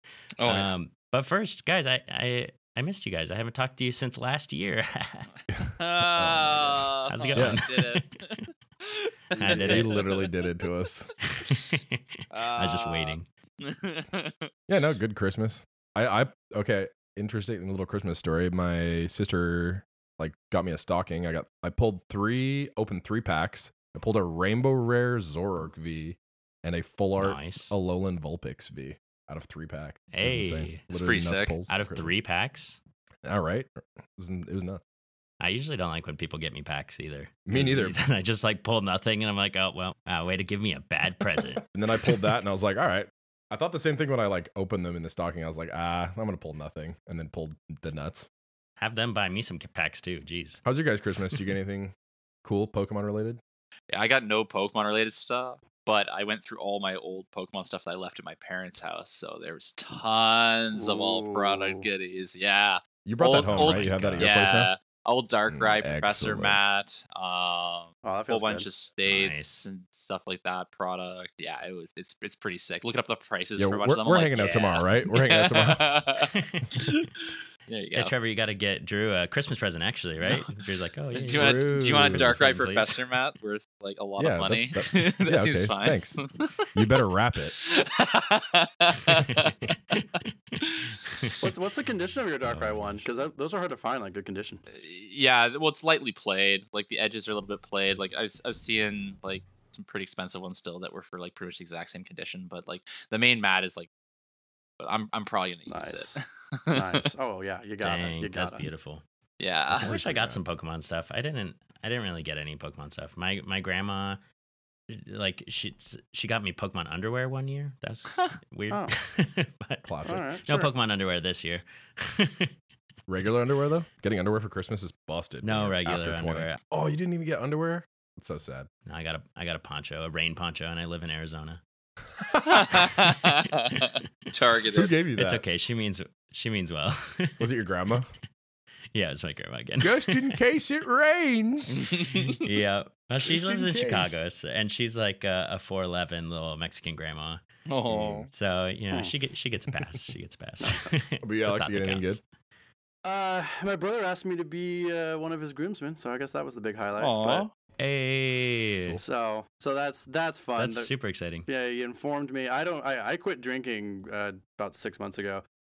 Uh, Oh, yeah. Um, but first, guys, I, I I missed you guys. I haven't talked to you since last year. Ah, How's it going? I did it. I did he it. literally did it to us. I was Uh, just waiting. Yeah, no, good Christmas. I, I okay, interesting little Christmas story. My sister like got me a stocking. I got I pulled three opened three packs. I pulled a rainbow rare Zorark V and a full art Nice. Alolan Vulpix V out of three pack. It was insane. Hey. That's Literally pretty nuts sick. pulls Out of for Christmas. three packs, All right. It was, it was nuts. I usually don't like when people get me packs either. Me 'Cause neither. Then I just like pull nothing, and I'm like, oh well, uh, way to give me a bad present. And then I pulled that and I was like, all right. I thought the same thing when I like opened them in the stocking. I was like, ah, I'm gonna pull nothing, and then pulled the nuts. Have them buy me some packs too. Jeez. How's your guys' Christmas? Did you get anything cool Pokemon related? Yeah, I got no Pokemon related stuff, but I went through all my old Pokemon stuff that I left at my parents' house. So there was tons of all product Ooh. goodies. Yeah. You brought Old- that home, old- right? You have that at your yeah. place now. Old Dark Mm, Ride, Professor excellent. Matt, um, Oh, that whole feels bunch good. of states Nice. and stuff like that. Product, yeah, it was it's it's pretty sick. Looking up the prices Yeah, for a we're, bunch of them. I'm we're like, hanging out yeah. tomorrow, right? We're hanging out tomorrow. tomorrow. there you go. Yeah, Trevor, you got to get Drew a Christmas present, actually, right? Drew's like, oh yeah. Do yeah. you want to do you want a True. dark ride Please. professor Matt worth like a lot Yeah, of that- money? That, that- yeah, seems okay, fine. thanks. You better wrap it. What's what's the condition of your dark Oh, eye one? Because those are hard to find, like good condition. yeah, well, it's lightly played. Like the edges are a little bit played. Like I was, I was seeing like some pretty expensive ones still that were for like pretty much the exact same condition. But like the main mat is like, but I'm I'm probably gonna use it. Nice. oh yeah, you got Dang, it. You that's got it. beautiful. I yeah. wish I Appreciate got that. some Pokemon stuff. I didn't. I didn't really get any Pokemon stuff. My my grandma, like she she got me Pokemon underwear one year. That's weird. Oh. but Classic. All right, no sure. Pokemon underwear this year. Regular underwear though. Getting underwear for Christmas is busted. No man, regular after 20. underwear. Oh, you didn't even get underwear. It's so sad. No, I got a I got a poncho, a rain poncho, and I live in Arizona. Who Targeted. gave you that? It's okay. She means she means well. Was it your grandma? yeah, it's my grandma again. Just in case it rains. yeah. Well, she Just lives in in case. Chicago, so, and she's like a, a 4'11 little Mexican grandma. oh. So, you know, Hmm. she gets she gets a pass. She gets a pass. But yeah, Alex, you get anything good? Uh, my brother asked me to be uh, one of his groomsmen, so I guess that was the big highlight. Aw. Hey. But, so so that's that's fun. That's The- super exciting. yeah, he informed me. I don't. I I quit drinking uh, about six months ago,